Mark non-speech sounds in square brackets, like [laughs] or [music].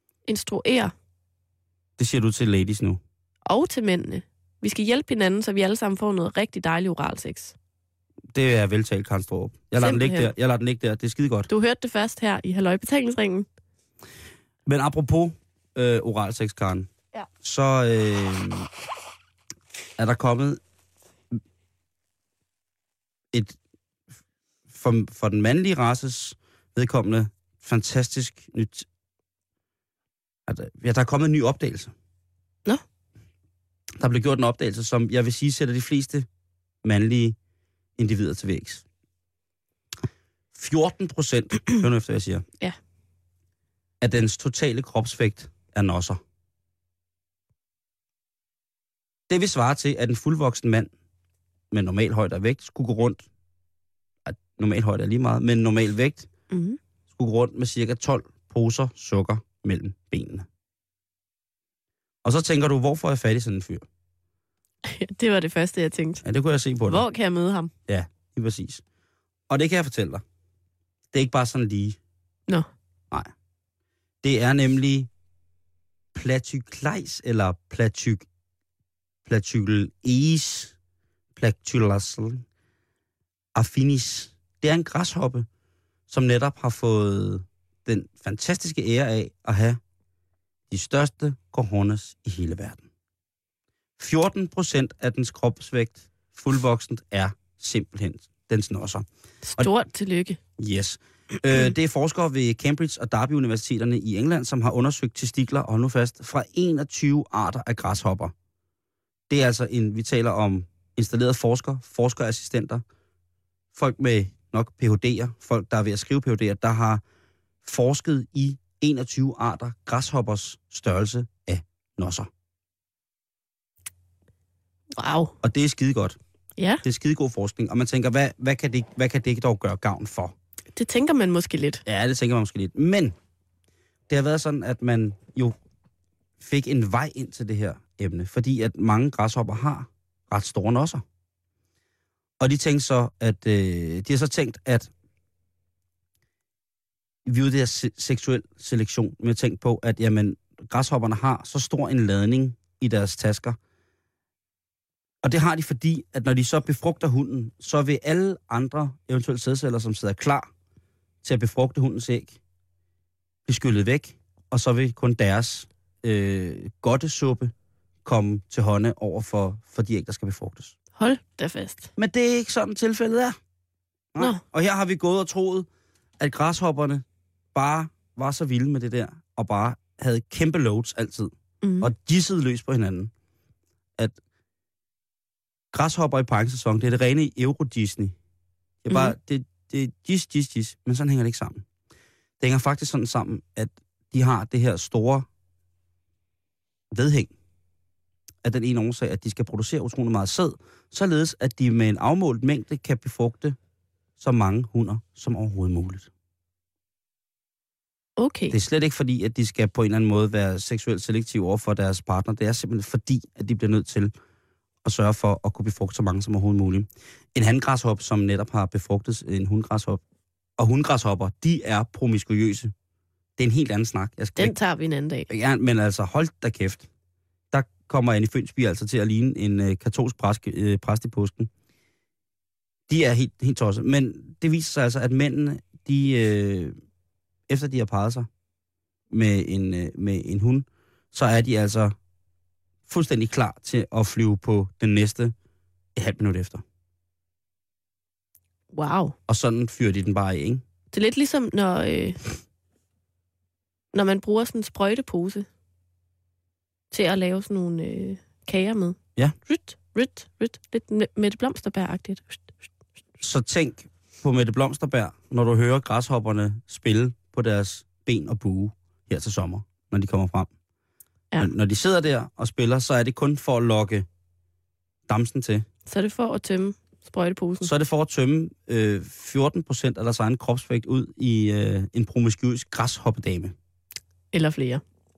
Instruer. Det siger du til ladies nu. Og til mændene. Vi skal hjælpe hinanden, så vi alle sammen får noget rigtig dejligt oral sex. Det er veltalt, Karen Storup. Jeg lader, den ligge der. Simpelthen. jeg lader den ligge der. Det er skide godt. Du hørte det først her i Halløj Betalingsringen. Men apropos øh, oralsex, Karen, Ja. så øh, er der kommet et for, for den mandlige races vedkommende fantastisk nyt... at- Ja, der er kommet en ny opdagelse. Nå. Der blev gjort en opdagelse, som jeg vil sige sætter de fleste mandlige individer til vægs. 14 procent, [clears throat] hør nu efter, hvad jeg siger, at dens totale kropsvægt er nosser. Det vil svare til, at en fuldvoksen mand med normal højde og vægt skulle gå rundt, at normal højde er lige meget, men normal vægt Mm-hmm. skulle gå rundt med cirka 12 poser sukker mellem benene. Og så tænker du, hvorfor er jeg fattig sådan en fyr? [laughs] Det var det første, jeg tænkte. Ja, det kunne jeg se på dig. Hvor kan jeg møde ham? Lige præcis. Og det kan jeg fortælle dig. Det er ikke bare sådan lige. Nå. Nej. Det er nemlig platyklejs, eller platyk... Platyklaes, platylasl, affinis. Det er en græshoppe, som netop har fået den fantastiske ære af at have de største coronas i hele verden. 14 procent af dens kropsvægt fuldvoksent er simpelthen dens nosser. Stort tillykke. Yes. Øh, det er forskere ved Cambridge og Derby universiteterne i England, som har undersøgt testikler, og nu fast, fra 21 arter af græshopper. Det er altså en, vi taler om installerede forskere, forskerassistenter, folk med nok PhD'er, folk, der er ved at skrive PhD'er, der har forsket i 21 arter græshoppers størrelse af nosser. Wow. Og det er skide godt. Ja, Det er skidegod forskning, og man tænker, hvad, hvad, kan det, hvad kan det dog gøre gavn for? det tænker man måske lidt. Ja, det tænker man måske lidt. Men det har været sådan, at man jo fik en vej ind til det her emne, fordi at mange græshopper har ret store nosser. Og de tænkte så, at øh, de har så tænkt, at vi er jo det her se- seksuel selektion med at tænke på, at jamen, græshopperne har så stor en ladning i deres tasker. Og det har de, fordi at når de så befrugter hunden, så vil alle andre eventuelle sædceller, som sidder klar til at befrugte hundens æg, blive skyllet væk, og så vil kun deres øh, godtesuppe komme til hånde over for, for de æg, der skal befrugtes. Hold da fast. Men det er ikke sådan tilfældet er. Nej. Nå. Og her har vi gået og troet, at græshopperne bare var så vilde med det der, og bare havde kæmpe loads altid, Mm. mm. og dissede løs på hinanden. At græshopper i parkinsæson, det er det rene euro-Disney. Det er bare, mm. det, det er dis, dis, dis, men sådan hænger det ikke sammen. Det hænger faktisk sådan sammen, at de har det her store vedhæng af den ene årsag, at de skal producere utrolig meget sæd, således at de med en afmålt mængde kan befrugte så mange hunder som overhovedet muligt. Okay. Det er slet ikke fordi, at de skal på en eller anden måde være seksuelt selektive over for deres partner. Det er simpelthen fordi, at de bliver nødt til at sørge for at kunne befrugte så mange som overhovedet muligt. En handgræshop, som netop har befrugtet en hundgræshop, og hundgræshopper, de er promiskuøse. Det er en helt anden snak. Jeg skal Den tager vi en anden dag. ikke, ja, men altså, hold da kæft. Der kommer Anne Fønsby altså til at ligne en øh, katolsk præst, øh, præst i påsken. De er helt, helt tosset. Men det viser sig altså, at mændene, de, øh, efter de har parret sig med en, øh, med en hund, så er de altså fuldstændig klar til at flyve på den næste et halvt minut efter. Wow. Og sådan fyrer de den bare af, ikke? Det er lidt ligesom, når, øh, når man bruger sådan en sprøjtepose til at lave sådan nogle øh, kager med. Ja. Ryt, ryt, ryt. Lidt n- Mette Blomsterbær-agtigt. Ryt, ryt. Så tænk på Mette Blomsterberg, når du hører græshopperne spille på deres ben og bue her til sommer, når de kommer frem. Ja. Ja. Når de sidder der og spiller, så er det kun for at lokke damsen til. Så er det for at tømme sprøjteposen. Så er det for at tømme øh, 14 procent af deres egen kropsvægt ud i øh, en promiskuøs græshoppedame. Eller flere.